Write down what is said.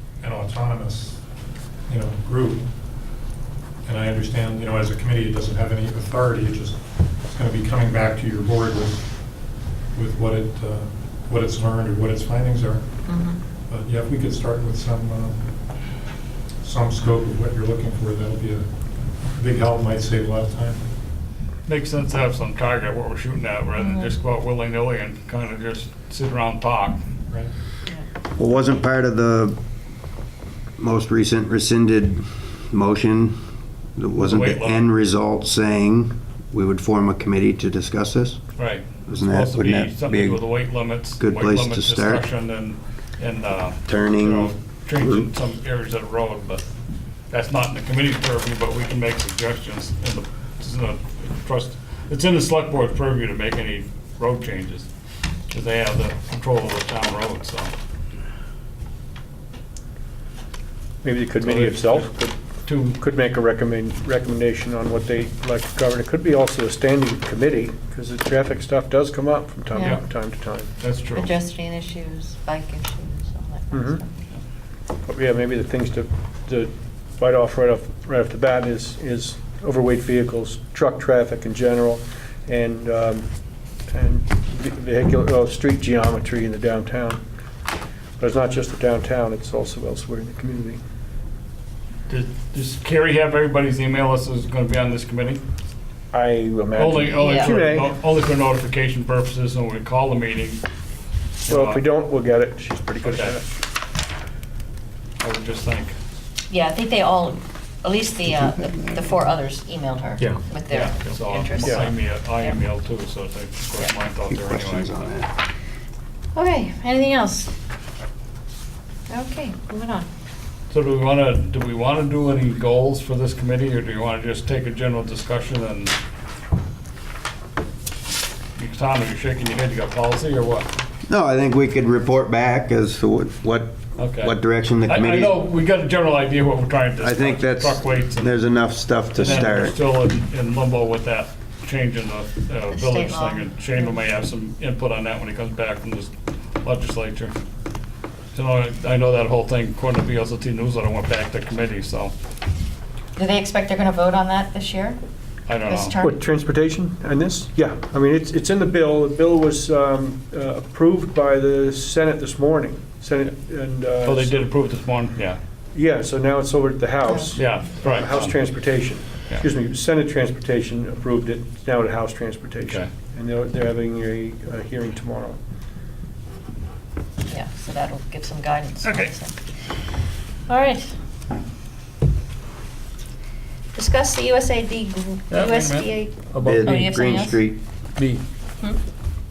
an autonomous, you know, group. And I understand, you know, as a committee, it doesn't have any authority, it just, it's gonna be coming back to your board with, with what it, uh, what it's learned or what its findings are. Mhm. Mm-hmm. But yeah, if we could start with some, uh, some scope of what you're looking for, that'll be a big help, might save a lot of time. Makes sense to have some target what we're shooting at rather than just go out willy-nilly and kind of just sit around and talk. Right? Well, wasn't part of the most recent rescinded motion, wasn't Weight the loss. end result saying we would form a committee to discuss this? Right. Isn't that- Supposed to wouldn't be that be something a with the weight limits. good weight place limit to start? discussion And, and, uh. Turning you know, Changing route. some areas of the road, but that's not in the committee's purview, but we can make suggestions in the, it's in the trust, it's in the select board purview to make any road changes. Cause they have the control of the town road, so. Maybe the committee itself could, Two, could make a recommend, recommendation on what they'd like to cover. And it could be also a standing committee, because the traffic stuff does come up from time, Yeah. from time to time. that's true. Pedestrian issues, bike issues, all that kind of Mhm. stuff. But yeah, maybe the things to, to bite off right off, right off the bat is, is overweight vehicles, truck traffic in general, and, um, and vehicular, uh, street geometry in the downtown. But it's not just the downtown, it's also elsewhere in the community. Does- Does Carrie have everybody's email list that's gonna be on this committee? I imagine. Only, only Yeah. for, Today. no- only for notification purposes, and we call the meeting. you Well, know, if we don't, we'll get it. She's pretty good at Okay. it. I would just think, Yeah, I think they all, at least the, uh, the the four others emailed her Yeah. with their yeah, so I interests. Yeah. email, I email too, so they put mine out Any there questions on anyway. that? Okay, anything else? Okay, moving on. So do we wanna, do we wanna do any goals for this committee, or do you wanna just take a general discussion and? You- Tom, are you shaking your head, you got policy or what? No, I think we could report back as to what, what Okay. what direction the I, I committee. know, we got a general idea what we're trying to I discuss. think that's, Truck weights and. there's enough stuff to And then we're start. still in- in limbo with that change in the uh, The state village law. thing, and Shane may have some input on that when he comes back from this legislature. You know, I- I know that whole thing, according to VLCT newsletter, went back to committee, so Do they expect they're going to vote on that this year? I don't This know. term? What, transportation and this? Yeah, I mean, it's, it's in the bill. The bill was um, uh, approved by the Senate this morning. Senate and. uh, So Oh, they did approve this morning, yeah, Yeah, so now it's over at the House. Uh, yeah, right. House Transportation, Yeah. excuse me, Senate Transportation approved it, It's now at House Transportation. Okay. And they're, they're having a, a hearing tomorrow. Yeah, so that'll give some guidance. Okay. All right. Discuss the USAID, gr- Yeah, wait a USDA, minute. About Oh, you Bid, have something Green else? Street. the, Hmm?